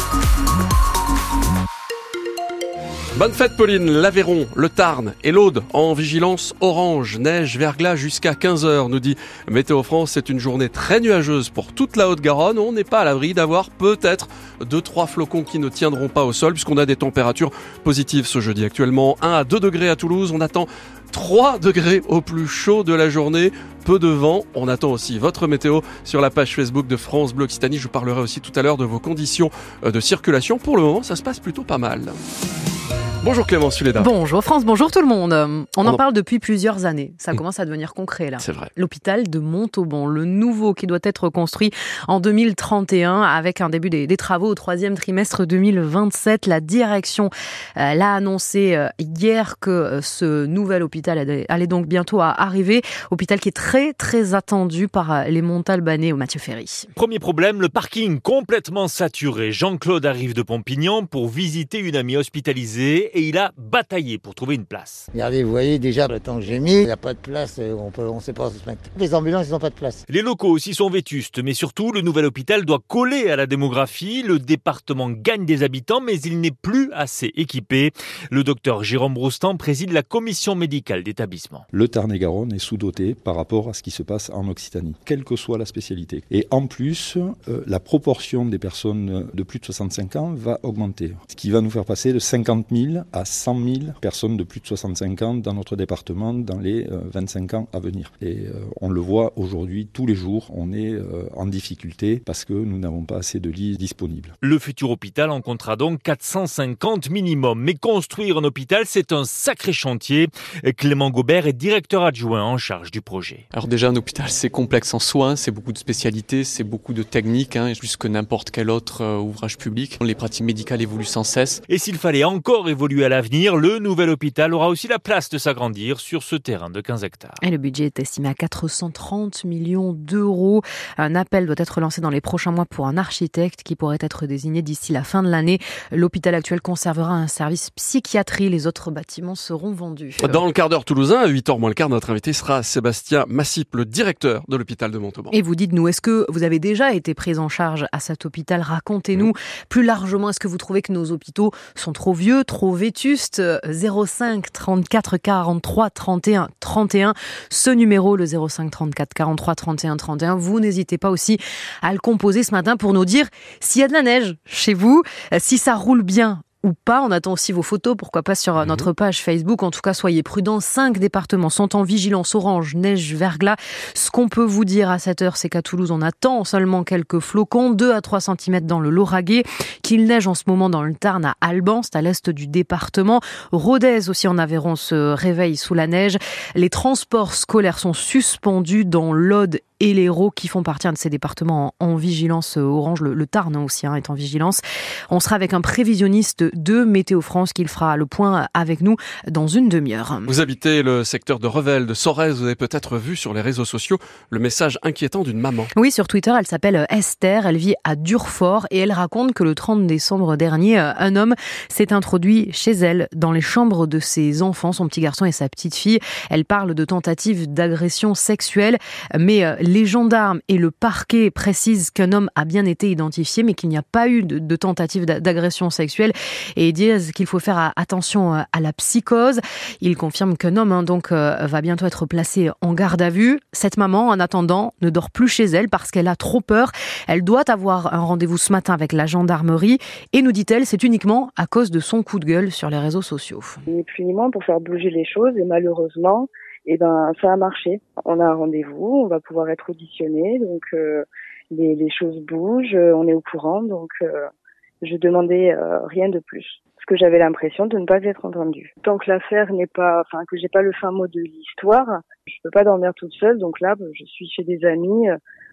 Bonne fête Pauline, l'Aveyron, le Tarn et l'Aude en vigilance orange, neige, verglas jusqu'à 15h, nous dit Météo France. C'est une journée très nuageuse pour toute la Haute-Garonne. On n'est pas à l'abri d'avoir peut-être deux trois flocons qui ne tiendront pas au sol puisqu'on a des températures positives ce jeudi. Actuellement 1 à 2 degrés à Toulouse, on attend 3 degrés au plus chaud de la journée. Peu de vent. On attend aussi votre météo sur la page Facebook de France Bleu Occitanie. Je vous parlerai aussi tout à l'heure de vos conditions de circulation. Pour le moment, ça se passe plutôt pas mal. Bonjour Clément Suléda. Bonjour France, bonjour tout le monde. On en parle depuis plusieurs années. Ça commence à devenir concret là. C'est vrai. L'hôpital de Montauban, le nouveau qui doit être construit en 2031 avec un début des, travaux au troisième trimestre 2027. La direction euh, l'a annoncé euh, hier que euh, ce nouvel hôpital allait donc bientôt arriver. Hôpital qui est très très attendu par les Montalbanais au Mathieu Ferry. Premier problème, le parking complètement saturé. Jean-Claude arrive de Pompignan pour visiter une amie hospitalisée et il a bataillé pour trouver une place. Regardez, vous voyez déjà le temps que j'ai mis, il n'y a pas de place, euh, on on sait pas se mettre. Les ambulances, ils n'ont pas de place. Les locaux aussi sont vétustes, mais surtout, le nouvel hôpital doit coller à la démographie. Le département gagne des habitants, mais il n'est plus assez équipé. Le docteur Jérôme Roustan préside la commission médicale d'établissement. Le Tarn-et-Garonne est sous-doté par rapport à ce qui se passe en Occitanie, quelle que soit la spécialité. Et en plus, euh, la proportion des personnes de plus de 65 ans va augmenter, ce qui va nous faire passer de 50 000 à 100 000 personnes de plus de 65 ans dans notre département dans les 25 euh, ans à venir. Et euh, on le voit aujourd'hui tous les jours, on est euh, en difficulté parce que nous n'avons pas assez de lits disponibles. Le futur hôpital en comptera donc 450 minimum. Mais construire un hôpital, c'est un sacré chantier. Clément Gobert est directeur adjoint en charge du projet. Alors déjà, un hôpital, c'est complexe en soi, c'est beaucoup de spécialités, c'est beaucoup de techniques, hein, plus que n'importe quel autre ouvrage public. Les pratiques médicales évoluent sans cesse. Et s'il fallait encore évoluer à l'avenir, le nouvel hôpital aura aussi la place de s'agrandir sur ce terrain de 15 hectares. Et le budget est estimé à 430 millions d'euros. Un appel doit être lancé dans les prochains mois pour un architecte qui pourrait être désigné d'ici la fin de l'année. L'hôpital actuel conservera un service psychiatrie. Les autres bâtiments seront vendus. Dans le quart d'heure toulousain, à 8h moins le quart, notre invité sera Sébastien Massip, le directeur de l'hôpital de Montauban. Et vous dites-nous, est-ce que vous avez déjà été pris en charge à cet hôpital? Racontez-nous plus largement, est-ce que vous trouvez que nos hôpitaux sont trop vieux, trop vétuste 05 34 43 31 31. Ce numéro, le 05 34 43 31 31, vous n'hésitez pas aussi à le composer ce matin pour nous dire s'il y a de la neige chez vous, si ça roule bien ou pas. On attend aussi vos photos, pourquoi pas sur euh, mhm. notre page Facebook. En tout cas, soyez prudents. Cinq départements sont en vigilance orange, neige, verglas. Ce qu'on peut vous dire à cette heure, c'est qu'à Toulouse, on attend seulement quelques flocons, 2 à 3 cm dans le Lauragais, qu'il neige en ce moment dans le Tarn à Alban, c'est à l'est du département. Rodez aussi en Aveyron se réveille sous la neige. Les transports scolaires sont suspendus dans l'Aude et l'Hérault qui font partie de ces départements en, vigilance orange. Le, Tarn aussi hein, est en vigilance. On sera avec un prévisionniste de Météo France qui fera le point avec nous dans une demi-heure. Vous habitez le secteur de Revel, de Sorèze. Vous avez peut-être vu sur les réseaux sociaux le message inquiétant d'une maman. Oui, sur Twitter, elle s'appelle Esther. Elle vit à Durfort et elle raconte que le 30 décembre dernier, un homme s'est introduit chez elle dans les chambres de ses enfants, son petit garçon et sa petite fille. Elle parle de tentatives d'agression sexuelle, mais euh, les gendarmes et le parquet précisent qu'un homme a bien été identifié, mais qu'il n'y a pas eu de, tentative d'agression sexuelle et disent qu'il faut faire attention euh, à la psychose. Ils confirment qu'un homme hein, donc euh, va bientôt être placé en garde à vue. Cette maman, en attendant, ne dort plus chez elle parce qu'elle a trop peur. Elle doit avoir un rendez-vous ce matin avec la gendarmerie et nous dit-elle, c'est uniquement à cause de son coup de gueule sur les réseaux sociaux. Ni plus ni moins pour faire bouger les choses et malheureusement, et eh ben ça a marché. On a un rendez-vous, on va pouvoir être auditionné, donc euh, les, les, choses bougent, on est au courant, donc euh, je demandais euh, rien de plus. Parce que j'avais l'impression de ne pas être entendue. Tant que l'affaire n'est pas, enfin que j'ai pas le fin mot de l'histoire, je peux pas dormir toute seule, donc là je suis chez des amis